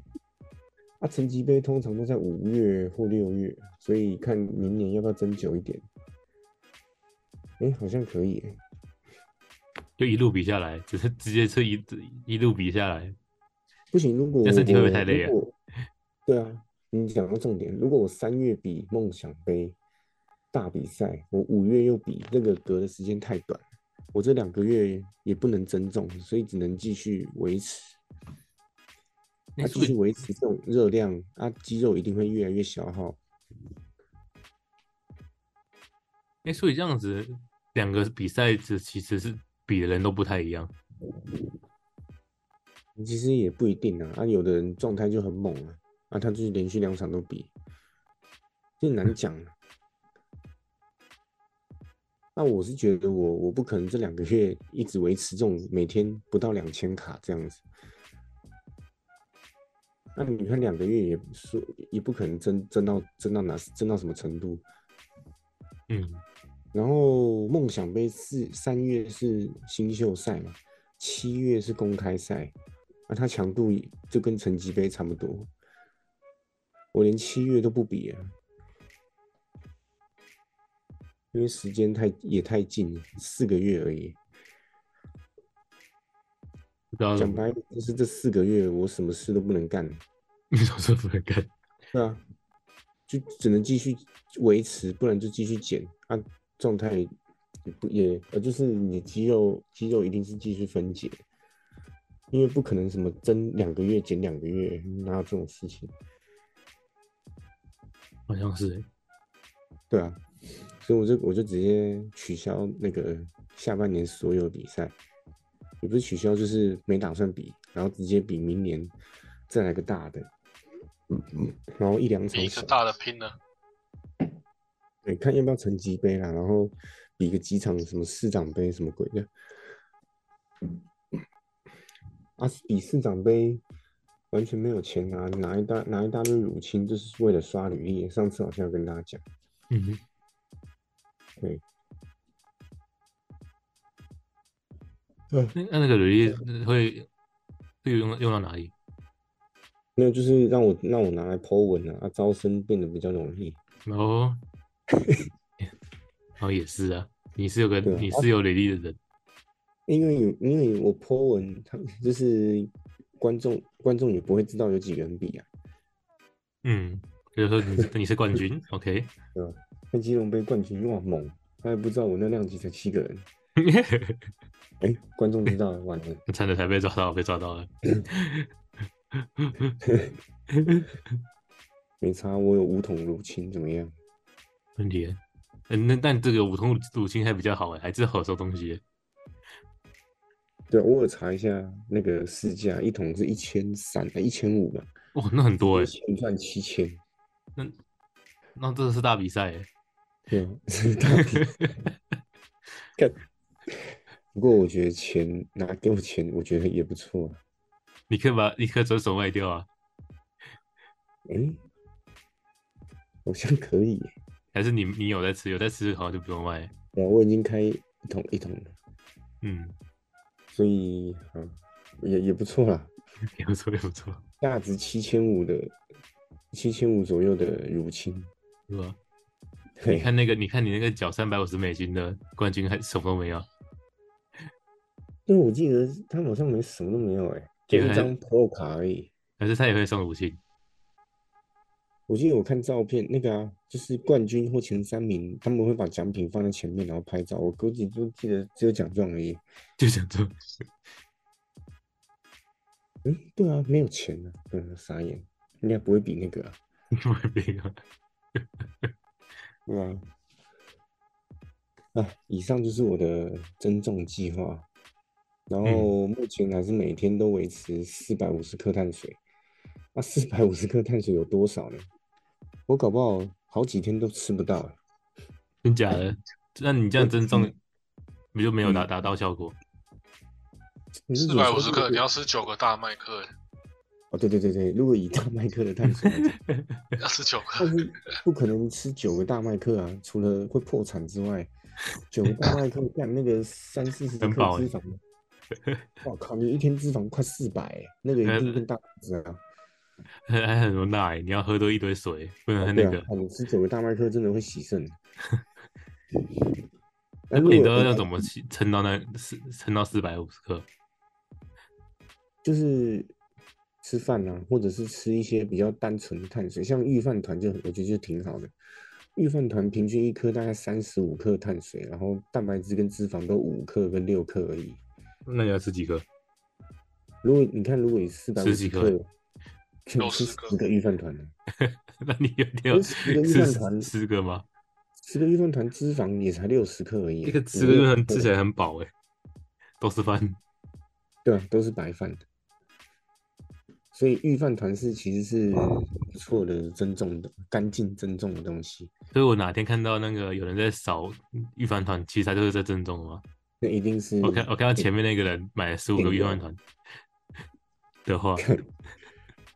啊，成绩杯通常都在五月或六月，所以看明年要不要争久一点。哎、好像可以、欸。就一路比下来，只是直接是一一路比下来，不行，如果那我身体会不会太累啊如果对啊，你讲到重点。如果我三月比梦想杯大比赛，我五月又比，这个隔的时间太短了，我这两个月也不能增重，所以只能继续维持。那它是继不续是维持这种热量，啊，肌肉一定会越来越消耗。哎，所以这样子两个比赛只其实是比的人都不太一样其实也不一定啊，啊，有的人状态就很猛啊，啊，他就是连续两场都比，这很难讲啊。那我是觉得我我不可能这两个月一直维持这种每天不到两千卡这样子。那你看两个月也说也不可能增增到增到哪增到什么程度，嗯，然后梦想杯是三月是新秀赛嘛，七月是公开赛，那、它强度也就跟成绩杯差不多。我连七月都不比啊，因为时间太也太近了，四个月而已。不知道怎讲么白了就是这四个月我什么事都不能干，你总是不能干，对啊，就只能继续维持，不然就继续减啊，状态也不也呃，就是你肌肉肌肉一定是继续分解，因为不可能什么增两个月减两个月，哪有这种事情？好像是欸对啊，所以我就我就直接取消那个下半年所有比赛，也不是取消，就是没打算比，然后直接比明年再来个大的，然后一两场嗯比一个小的大的拼了。对，看要不要成绩杯啦，然后比个几场什么市长杯什么鬼的。啊，比市长杯完全没有钱拿，拿一大拿一大堆乳清，就是为了刷履历。上次好像有跟大家讲，嗯，对，那那那个履历会会用用到哪里？那就是让我让我拿来 Po 文啊，啊招生变得比较容易。 哦，哦也是啊，你是有个对啊你是有履历的人，因为有，因为我 po 文，他们就是观众，观众也不会知道有几个人比啊。嗯，比如说你是你是冠 军，OK， 那基隆杯冠军哇猛，他也不知道我那量级才七个人，哎、观众知道了，完了。差点才被抓到，被抓到了。没差，我有五桶乳清，怎么样？问题耶，嗯，那但这个五通乳清还比较好哎，还是好收东西耶。对啊，我有查一下那个市价，一桶是一千三，呃一千五吧，哇，那很多哎一，千赚七千，那这是大比赛欸耶。对啊， 是大笔。不过我觉得钱拿给我钱，我觉得也不错啊。你可以把你可以转手卖掉啊，诶，好像可以耶。还是你你有在吃，有在吃好像就不用卖。对啊，我已经开一桶一桶了，嗯，所以啊，也也不错啦。也不错也不错，价值七千五的，七千五左右的乳清，是吧？对你，看那个，你看你那个缴三百五十美金的冠军还什么都没有，因为我记得他们好像没什么都没有哎、就原一来张 Pro 卡而已。可是他也会送乳清。我记得我看照片，那个啊，就是冠军或前三名，他们会把奖品放在前面，然后拍照。我估计就记得只有奖状而已。就想说，嗯，对啊，没有钱啊，嗯，傻眼，应该不会比那个啊，你不会变啊？对啊。啊，以上就是我的增重计划，然后嗯目前还是每天都维持四百五十克碳水。那四百五十克碳水有多少呢？我搞不好好几天都吃不到、欸。真假的？那你这样增重，不就没有达嗯达到效果？你是四指百说五十如克，果你要吃九个大麦克哎耶，哦，对对对对，如果以大麦克的碳水来讲，要吃九个但。是不可能吃九个大麦克啊，除了会破产之外，九个大麦克干那个三四十克很脂饱欸肪， 我靠，你一天脂肪快四百、欸那个一呃定变大胖子啊！还还很多钠欸，你要喝多一堆水，不能喝对那啊个。，哦你吃九个大麦克真的会洗 肾。那但哎如你果都要一怎么去撑到那四撑到四百五十克？就是吃饭啊，或者是吃一些比较单纯的碳水，像御饭团就我觉得就挺好的。御饭团平均一颗大概三十五克碳水，然后蛋白质跟脂肪都五克跟六克而已。那你要吃几个？如果你看，如果你四百五吃几欸十颗克，就六吃十颗十个御饭团呢， 那你有点有十 个一吃饭十团十个吗？十个御饭团脂肪也才六十克而已，啊一个你十个就没有很吃起来很饱哎，都是饭。对啊，都是白饭的。所以御饭团是其实是不错的增重的，干净增重的东西，所以我哪天看到那个有人在扫预饭团，其实他就是在正宗的嘛。那一定是我看我看到前面那个人买了十五个对预饭团的话，